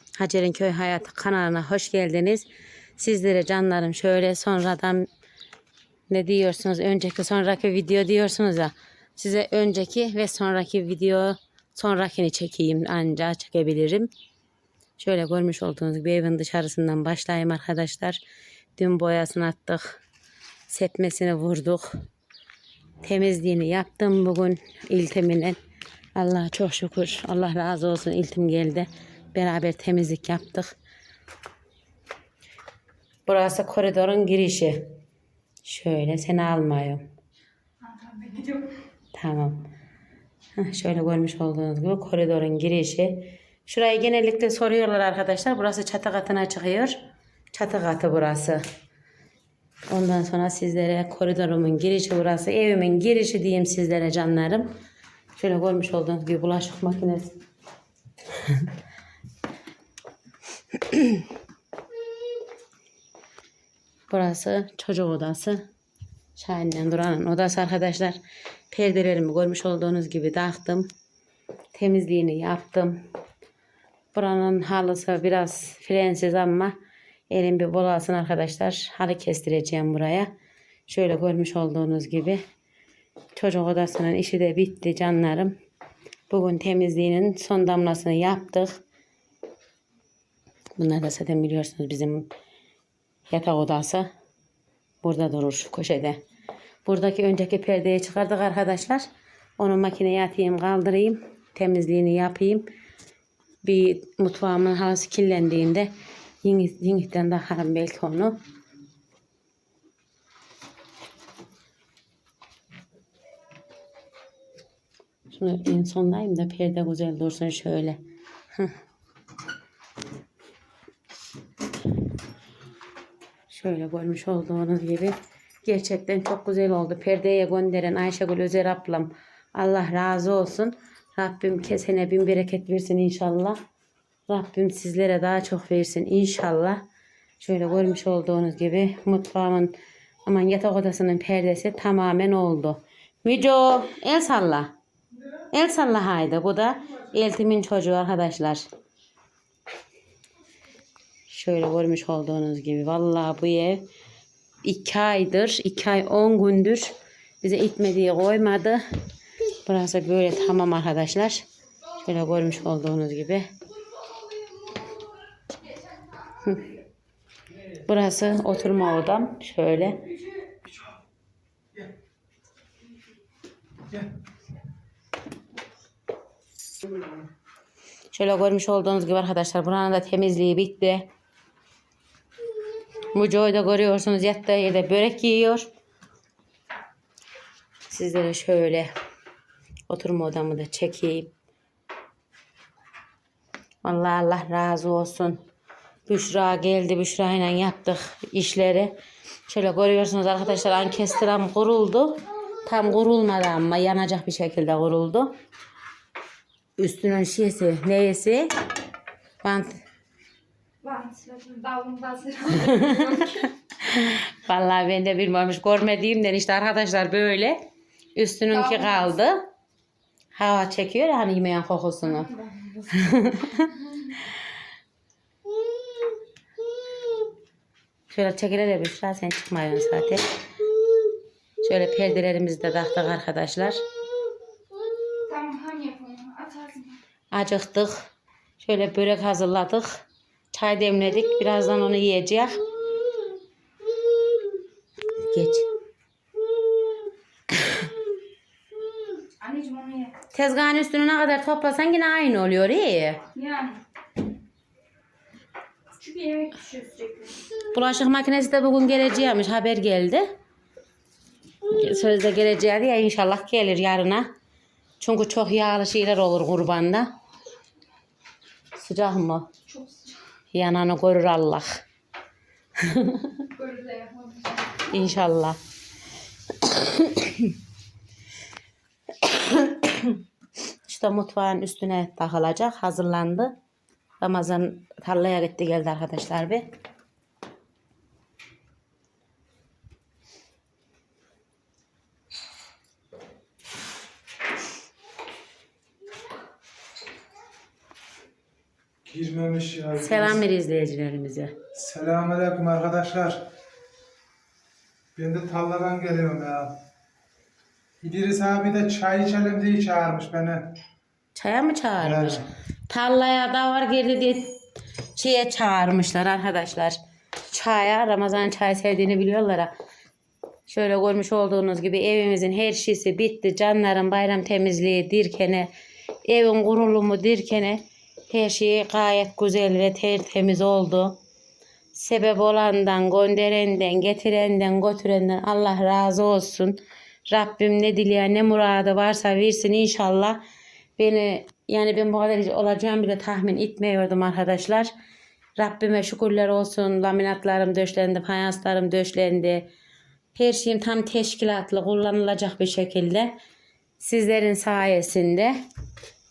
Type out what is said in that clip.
Hacer'in Köy Hayatı kanalına hoş geldiniz. Sizlere canlarım şöyle sonradan ne diyorsunuz? Önceki sonraki video diyorsunuz ya. Size önceki ve sonraki video sonrakini çekeyim anca çekebilirim. Şöyle görmüş olduğunuz gibi evin dışarısından başlayayım arkadaşlar. Dün boyasını attık. Sepmesini vurduk. Temizliğini yaptım bugün iltiminin. Allah çok şükür. Allah razı olsun iltim geldi. Beraber temizlik yaptık. Burası koridorun girişi. Şöyle seni almayayım. Tamam. Şöyle görmüş olduğunuz gibi koridorun girişi. Şurayı genellikle soruyorlar arkadaşlar. Burası çatı katına çıkıyor. Çatı katı burası. Ondan sonra sizlere koridorumun girişi burası. Evimin girişi diyeyim sizlere canlarım. Şöyle görmüş olduğunuz gibi bulaşık makinesi. Burası çocuk odası. Şahin'le Duran'ın odası arkadaşlar. Perdelerimi görmüş olduğunuz gibi taktım. Temizliğini yaptım. Buranın halısı biraz frensiz ama elim bir bolasın arkadaşlar. Halı kestireceğim buraya. Şöyle görmüş olduğunuz gibi. Çocuk odasının işi de bitti canlarım. Bugün temizliğinin son damlasını yaptık. Bunlar da zaten biliyorsunuz bizim yatak odası. Burada durur köşede. Buradaki önceki perdeyi çıkardık arkadaşlar. Onu makineye atayım kaldırayım. Temizliğini yapayım. Bir mutfağımın havası kirlendiğinde yeni, yeniden takarım belki onu. Şunu en sondayım da perde güzel dursun şöyle. Şöyle görmüş olduğunuz gibi gerçekten çok güzel oldu. Perdeye gönderen Ayşegül Özer ablam Allah razı olsun. Rabbim kesene bin bereket versin inşallah. Rabbim sizlere daha çok versin inşallah. Şöyle görmüş olduğunuz gibi mutfağımın aman yatak odasının perdesi tamamen oldu. Müco el salla. El salla haydi. Bu da Eltim'in çocuğu arkadaşlar. Şöyle görmüş olduğunuz gibi. Vallahi bu ev iki aydır, iki ay on gündür bize itmediği koymadı. Burası böyle tamam arkadaşlar. Şöyle görmüş olduğunuz gibi. Burası oturma odam. Şöyle. Şöyle görmüş olduğunuz gibi arkadaşlar buranın da temizliği bitti. Muco'yu da görüyorsunuz yattığı yerde börek yiyor. Sizlere şöyle oturma odamı da çekeyim. Vallahi Allah razı olsun. Büşra geldi. Büşra ile yaptık işleri. Şöyle görüyorsunuz arkadaşlar ankestram kuruldu. Tam kurulmadı ama yanacak bir şekilde kuruldu. Üstünün şeysi neyesi? Bant. Davulunda Vallahi ben de bilmiyormuş. Görmediğimden işte arkadaşlar böyle. Üstününki kaldı. Hava çekiyor ya hani yemeğin kokusunu. Şöyle çekilir bir şey sen çıkmıyorsun zaten. Şöyle perdelerimizi de taktık arkadaşlar. Tamam hani yapalım. Atarsın. Acıktık. Şöyle börek hazırladık. Çay demledik. Birazdan onu yiyeceğiz. Geç. Anneciğim onu ye. Tezgahın üstünü ne kadar toplasan yine aynı oluyor iyi. Yani. Çünkü yemek pişiyor sürekli. Bulaşık makinesi de bugün geleceğimiş haber geldi. Sözde geleceği diye inşallah gelir yarına. Çünkü çok yağlı şeyler olur kurbanda. Sıcak mı? Çok sıcak. Yananı görür Allah. De. İnşallah. işte mutfağın üstüne takılacak. Hazırlandı. Ramazan tarlaya gitti geldi arkadaşlar bir. Girmemiş ya. Selam ver izleyicilerimize. Selamünaleyküm arkadaşlar. Ben de tarladan geliyorum ya. İdris abi de çay içelim diye çağırmış beni. Çaya mı çağırmış? Evet. Tarlaya da var geldi diye şeye çağırmışlar arkadaşlar. Çaya Ramazan çay sevdiğini biliyorlar ha. Şöyle görmüş olduğunuz gibi evimizin her şeysi bitti. Canların bayram temizliği dirkene, evin kurulumu dirkene her şey gayet güzel ve tertemiz oldu. Sebep olandan, gönderenden, getirenden, götürenden Allah razı olsun. Rabbim ne dileyen ne muradı varsa versin inşallah. Beni yani ben bu kadar olacağım bile tahmin etmiyordum arkadaşlar. Rabbime şükürler olsun. Laminatlarım döşlendi, fayanslarım döşlendi. Her şeyim tam teşkilatlı kullanılacak bir şekilde. Sizlerin sayesinde.